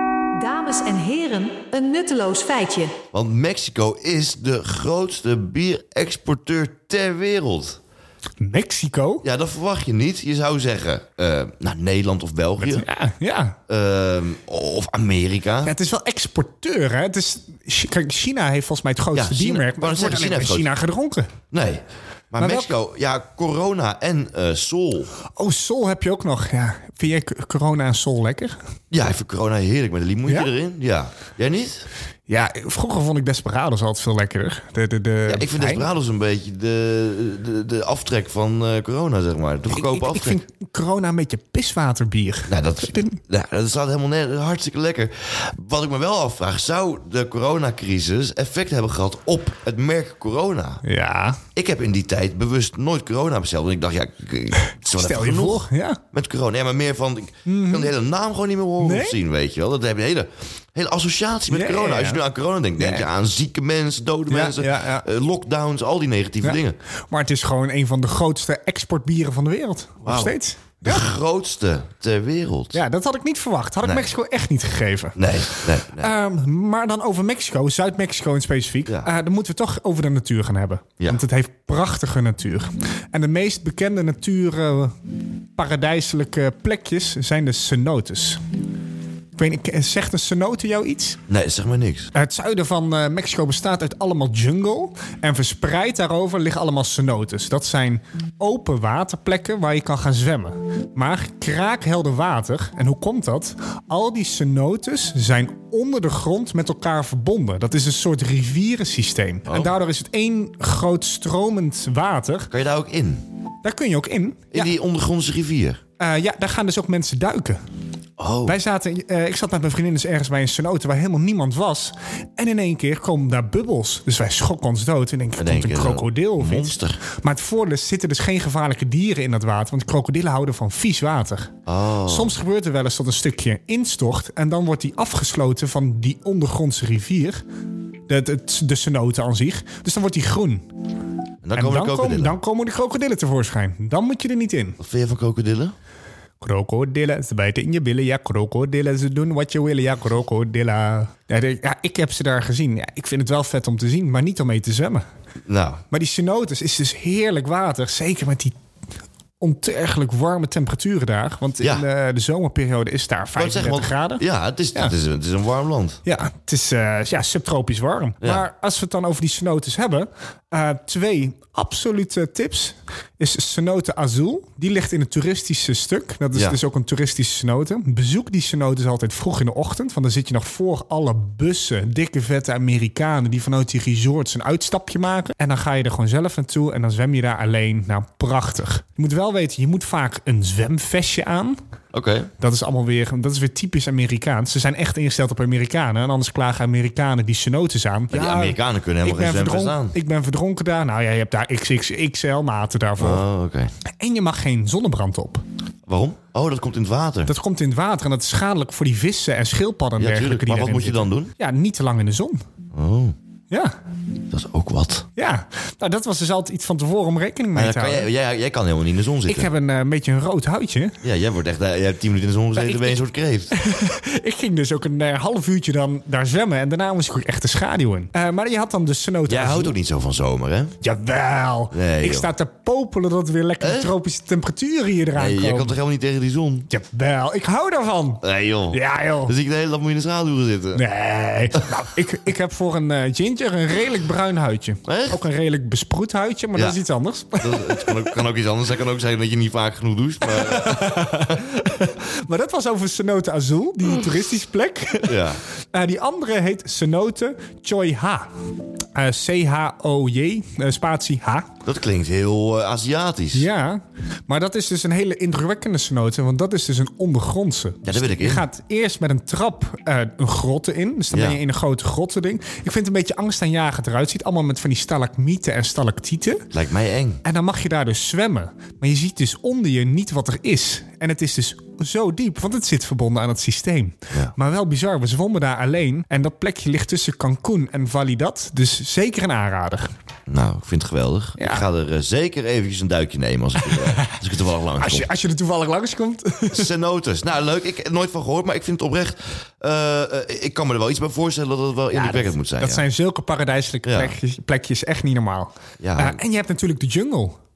Dames en heren, een nutteloos feitje. Want Mexico is de grootste bierexporteur ter wereld. Mexico? Ja, dat verwacht je niet. Je zou zeggen, eh nou, Nederland of België. Ja, ja. ehm, of Amerika. Ja, het is wel exporteur, hè? Het is, Chi- kijk, China heeft volgens mij het grootste Ja, China- biermerk. wou Maar net het wordt alleen zeggen, maar in China China gedronken. Nee. Maar, Maar Mexico, ja, corona en eh sol. Oh, Sol heb je ook nog. Ja. Vind jij c- corona en Sol lekker? Ja, ik vind corona heerlijk met een limoentje Ja? erin. Ja. Jij niet? Ja, vroeger vond ik Desperados altijd veel lekkerder. De, de, de, Ja, ik vind Desperados een beetje de, de, de aftrek van eh, corona, zeg maar. De ik, goedkope ik, ik aftrek. vind corona een beetje piswaterbier. Nou, dat, ja, dat staat helemaal net hartstikke lekker. Wat ik me wel afvraag, zou de coronacrisis effect hebben gehad op het merk corona? Ja, Ik heb in die tijd bewust nooit corona besteld. Want ik dacht, ja, ik- ik- het is wel stel even je genoeg voor. Ja. met corona. Ja, maar meer van, ik kan de hele naam gewoon niet meer horen Mhm. Nee? of zien, weet je wel. Dat heb je een hele, hele associatie met Ja, corona. ja, ja. Als je nu aan corona denkt, denk je aan zieke mensen, dode Ja, mensen, ja, ja. eh, lockdowns, al die negatieve Ja. dingen. Maar het is gewoon een van de grootste exportbieren van de wereld. Nog Wauw. steeds. De grootste ter wereld. Ja, dat had ik niet verwacht. Had ik Nee. Mexico echt niet gegeven. Nee, nee, nee. Ehm, maar dan over Mexico, Zuid-Mexico in specifiek. Ja. Eh, dan moeten we toch over de natuur gaan hebben. Ja. Want het heeft prachtige natuur. En de meest bekende natuur, eh, paradijselijke plekjes zijn de cenotes. Ik weet niet, eh, zegt een cenote jou iets? nee, zeg maar niks. Het zuiden van eh, Mexico bestaat uit allemaal jungle. En verspreid daarover liggen allemaal cenotes. Dat zijn open waterplekken waar je kan gaan zwemmen. Maar kraakhelder water. En hoe komt dat? Al die cenotes zijn onder de grond met elkaar verbonden. Dat is een soort rivierensysteem. En daardoor is het één groot stromend water. Kan je daar ook in? In Daar kun je ook in. Ja, die ondergrondse rivier? eh, ja, daar gaan dus ook mensen duiken. Oh. Wij zaten, eh, ik zat met mijn vriendin dus ergens bij een cenote waar helemaal niemand was. En in één keer komen daar bubbels. Dus wij schrokken ons dood. En denken, er In één komt een keer een krokodil of iets. monster. Maar het voordeel is, zitten dus geen gevaarlijke dieren in dat water. Want krokodillen houden van vies water. Oh. Soms gebeurt er wel eens dat een stukje instort. En dan wordt die afgesloten van die ondergrondse rivier. De, de, de cenote aan zich. Dus dan wordt die groen. En en dan, dan komen de komen, krokodillen. dan komen de krokodillen tevoorschijn. Dan moet je er niet in. Wat vind je van krokodillen? Krokodillen, ze bijten in je billen. Ja, krokodillen, ze doen wat je wil. Ja, krokodillen. Ja, de- ja, ik heb ze daar gezien. Ja, ik vind het wel vet om te zien, maar niet om mee te zwemmen. Nou, Maar die cenotes is dus heerlijk water. Zeker met die ontergelijk warme temperaturen daar. Want Ja. in eh, de zomerperiode is daar wat zeg 35 graden. Ja, het is, Ja. Het, is, het is een warm land. Ja, het is eh, ja, subtropisch warm. Ja. Maar als we het dan over die cenotes hebben. eh, twee absolute tips. Is cenote azul. Die ligt in het toeristische stuk. Dat is Ja. dus ook een toeristische cenote. Bezoek die cenotes altijd vroeg in de ochtend. Want dan zit je nog voor alle bussen. Dikke vette Amerikanen die vanuit die resorts een uitstapje maken. En dan ga je er gewoon zelf naartoe. En dan zwem je daar alleen. Nou, prachtig. Je moet wel weten, je moet vaak een zwemvestje aan. Oké. Dat is allemaal weer, dat is weer typisch Amerikaans. Ze zijn echt ingesteld op Amerikanen. En anders klagen Amerikanen die cenotes aan. Maar die Amerikanen kunnen ik helemaal ben, geen zwemvest verdronken, aan. ik ben verdronken daar. Nou ja, je hebt daar XXXL maten daarvoor. Oh, oké. En je mag geen zonnebrand op. Waarom? Oh, dat komt in het water. Dat komt in het water en dat is schadelijk voor die vissen en schildpadden en ja, dergelijke. tuurlijk. die Maar wat moet je daarin dan doen? zitten. Ja, niet te lang in de zon. Oh, Ja, dat is ook wat. ja. Nou, dat was dus altijd iets van tevoren om rekening mee Maar te dan kan houden. jij, jij, jij kan helemaal niet in de zon Ik zitten. heb een, eh, een beetje een rood huidje. Ja, jij wordt echt... eh, Jij hebt tien minuten in de zon gezeten, ik- ben je een soort kreeft. Ik ging dus ook een eh, half uurtje dan daar zwemmen. En daarna moest ik ook echt de schaduw in. Eh, maar je had dan dus snoot. Jij houdt ook niet zo van zomer, hè? Jawel. Nee, ik joh. sta te popelen dat we weer lekker de Eh? tropische temperaturen hier eraan Nee, jij kan komen. toch helemaal niet tegen die zon? Jawel, ik hou daarvan. Nee, joh. Ja joh. Dus ik de hele dag moet je in de schaduw gaan zitten. Nee. Nou, ik, ik heb voor een eh, ginger een redelijk bruin huidje. Echt? Ook een redelijk besproet huidje, maar Ja. dat is iets anders. Dat, het kan ook, kan ook iets anders. Dat kan ook zijn dat je niet vaak genoeg doucht. Maar, maar dat was over Cenote Azul, die toeristische plek. ja. Eh, die andere heet Cenote Choi Ha. Eh, C-H-O-J, eh, spatie H. Dat klinkt heel eh, Aziatisch. Ja, maar dat is dus een hele indrukwekkende cenote, want dat is dus een ondergrondse. Dus daar wil ik Je in. gaat eerst met een trap eh, een grotte in, dus dan Ja. ben je in een grote grotte ding. Ik vind het een beetje angstaanjagend eruit ziet, allemaal met van die stalagmieten en stalactieten. Lijkt mij eng. En dan mag je daar dus zwemmen. Maar je ziet dus onder je niet wat er is. En het is dus zo diep, want het zit verbonden aan het systeem. Ja. Maar wel bizar, we zwommen daar alleen. En dat plekje ligt tussen Cancun en Validad. Dus zeker een aanrader. Nou, ik vind het geweldig. Ja. Ik ga er eh, zeker eventjes een duikje nemen als ik, eh, als ik er toevallig langs Als kom. je, als je er toevallig langskomt. Cenotes. Nou, leuk. Ik heb nooit van gehoord, maar ik vind het oprecht... eh, eh, ik kan me er wel iets bij voorstellen dat het wel indrukwekkend moet zijn. Dat ja. zijn zulke paradijselijke Ja. plekjes, plekjes, echt niet normaal. Ja. Eh, en je hebt natuurlijk de jungle.